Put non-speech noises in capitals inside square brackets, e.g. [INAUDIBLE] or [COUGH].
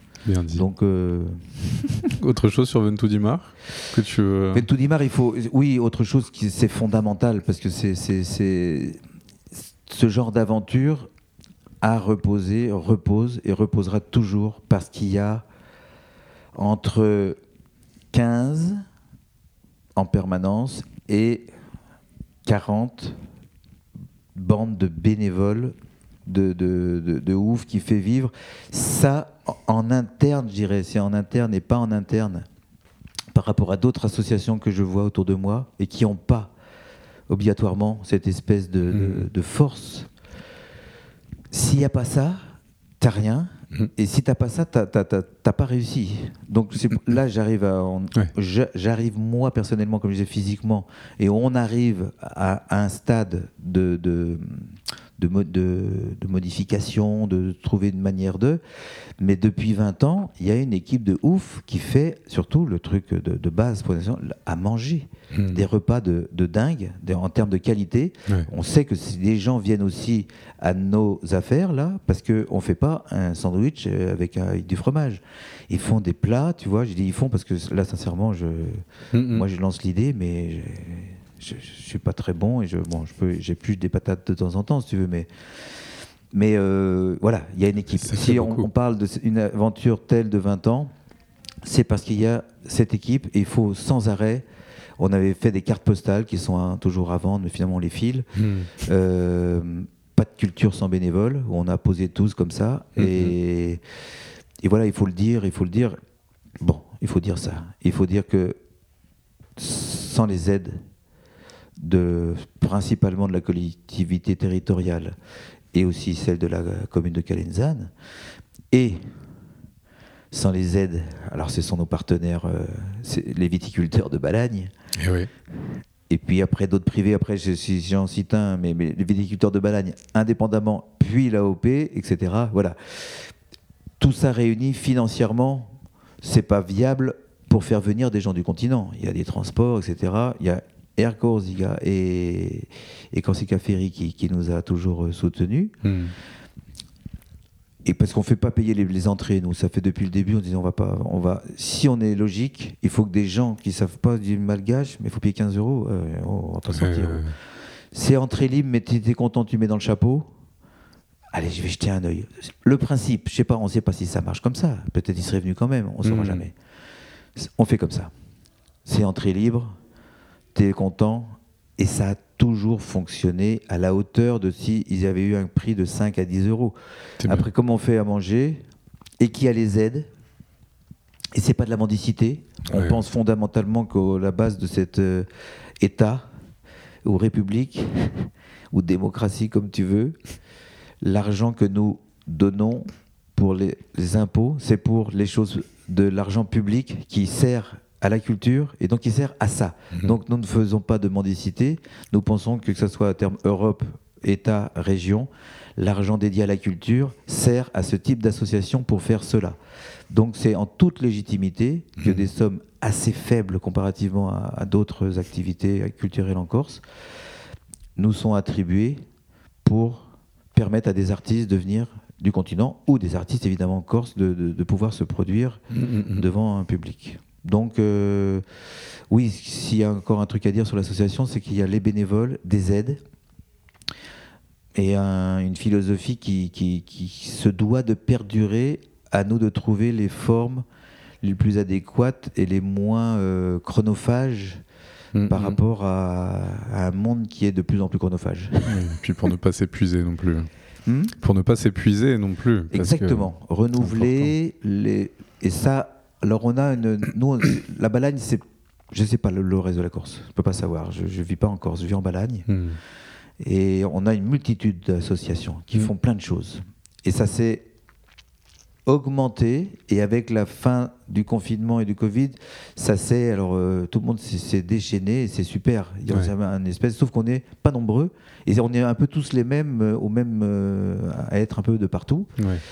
Bien dit. Donc, euh, [LAUGHS] autre chose sur Ventoux Dimar que tu veux... Il faut, oui, autre chose qui c'est fondamental parce que c'est ce genre d'aventure a reposé, repose et reposera toujours parce qu'il y a entre 15 en permanence et 40 bandes de bénévoles de, de, de, ouf qui fait vivre. Ça, en interne, je dirais, c'est en interne et pas en interne, par rapport à d'autres associations que je vois autour de moi et qui n'ont pas obligatoirement cette espèce de, de hmm. force. S'il n'y a pas ça, t'as rien. Et si t'as pas ça, t'as pas réussi. Donc là, j'arrive à, j'arrive moi personnellement, comme je disais physiquement, et on arrive à, un stade de, de de, de, de modification, de trouver une manière de. Mais depuis 20 ans, il y a une équipe de ouf qui fait surtout le truc de, base, à manger. Hmm. Des repas de, dingue, en termes de qualité. On sait que si les gens viennent aussi à nos affaires, là, parce qu'on ne fait pas un sandwich euh, avec, du fromage. Ils font des plats, tu vois. Je dis ils font parce que là, sincèrement, je, hmm, hmm. moi, je lance l'idée, mais je, ne suis pas très bon et je, bon, je peux, j'ai plus des patates de temps en temps, si tu veux, mais. Mais euh, voilà, il y a une équipe. Si on, parle d'une aventure telle de 20 ans, c'est parce qu'il y a cette équipe et il faut sans arrêt. On avait fait des cartes postales qui sont hein, toujours à vendre, mais finalement on les file. Hmm. Euh, pas de culture sans bénévoles, où on a posé tous comme ça. Hmm, et, hmm. et, voilà, il faut le dire, il faut le dire. Bon, il faut dire ça. Il faut dire que sans les aides de, principalement de la collectivité territoriale et aussi celle de la commune de Calenzane, et sans les aides, alors ce sont nos partenaires, euh, les viticulteurs de Balagne, et, eh et puis après d'autres privés, après j'en cite un, mais, mais, les viticulteurs de Balagne indépendamment, puis l'AOP, etc. Voilà. Tout ça réuni financièrement, c'est pas viable pour faire venir des gens du continent. Il y a des transports, etc. Il y a Air Corsica et, et Corsica Ferry qui, nous a toujours euh, soutenus. Hmm. Et parce qu'on ne fait pas payer les, entrées, nous, ça fait depuis le début, on dit on va pas, on va, si on est logique, il faut que des gens qui ne savent pas du malgache, mais il faut payer 15 euros, euh, on va pas sortir. C'est entrée libre, mais tu es content, tu mets dans le chapeau. Allez, je vais jeter un œil. Le principe, je sais pas, on ne sait pas si ça marche comme ça. Peut-être il serait venu quand même, on ne saura hmm. jamais. On fait comme ça. C'est entrée libre, es content. Et ça a toujours fonctionné à la hauteur de si ils avaient eu un prix de 5 à 10 euros. Après, comment on fait à manger et qui a les aides? Et c'est pas de la mendicité. On pense fondamentalement qu'à la base de cet euh, État ou République [LAUGHS] ou démocratie comme tu veux, l'argent que nous donnons pour les, les impôts, c'est pour les choses de l'argent public qui sert à la culture et donc qui sert à ça. Mhm. Donc nous ne faisons pas de mendicité. Nous pensons que que ce soit à terme Europe, État, région, l'argent dédié à la culture sert à ce type d'association pour faire cela. Donc c'est en toute légitimité que Mhm. des sommes assez faibles comparativement à, à d'autres activités culturelles en Corse nous sont attribuées pour permettre à des artistes de venir du continent ou des artistes évidemment corse de, de- de pouvoir se produire Mhm. devant un public. Donc, euh, oui, s'il y a encore un truc à dire sur l'association, c'est qu'il y a les bénévoles, des aides et un- une philosophie qui, qui- qui se doit de perdurer. À nous de trouver les formes les plus adéquates et les moins euh, chronophages Mhm. par rapport à, à un monde qui est de plus en plus chronophage. [LAUGHS] Oui, Puis pour ne pas s'épuiser non plus. Hmm? Pour ne pas s'épuiser non plus. Exactement. Renouveler les et ça. Alors on a une nous la Balagne c'est je sais pas le, le reste de la Corse. Je peux pas savoir. Je, je vis pas en Corse. Je vis en Balagne Mhm. et on a une multitude d'associations qui Mm. font plein de choses. Et ça s'est augmenté et avec la fin du confinement et du Covid, ça s'est alors euh, tout le monde s'est- déchaîné c'est super. Il y a Ouais. un espèce sauf qu'on n'est pas nombreux et on est un peu tous les mêmes euh, au même euh, à être un peu de partout. Ouais.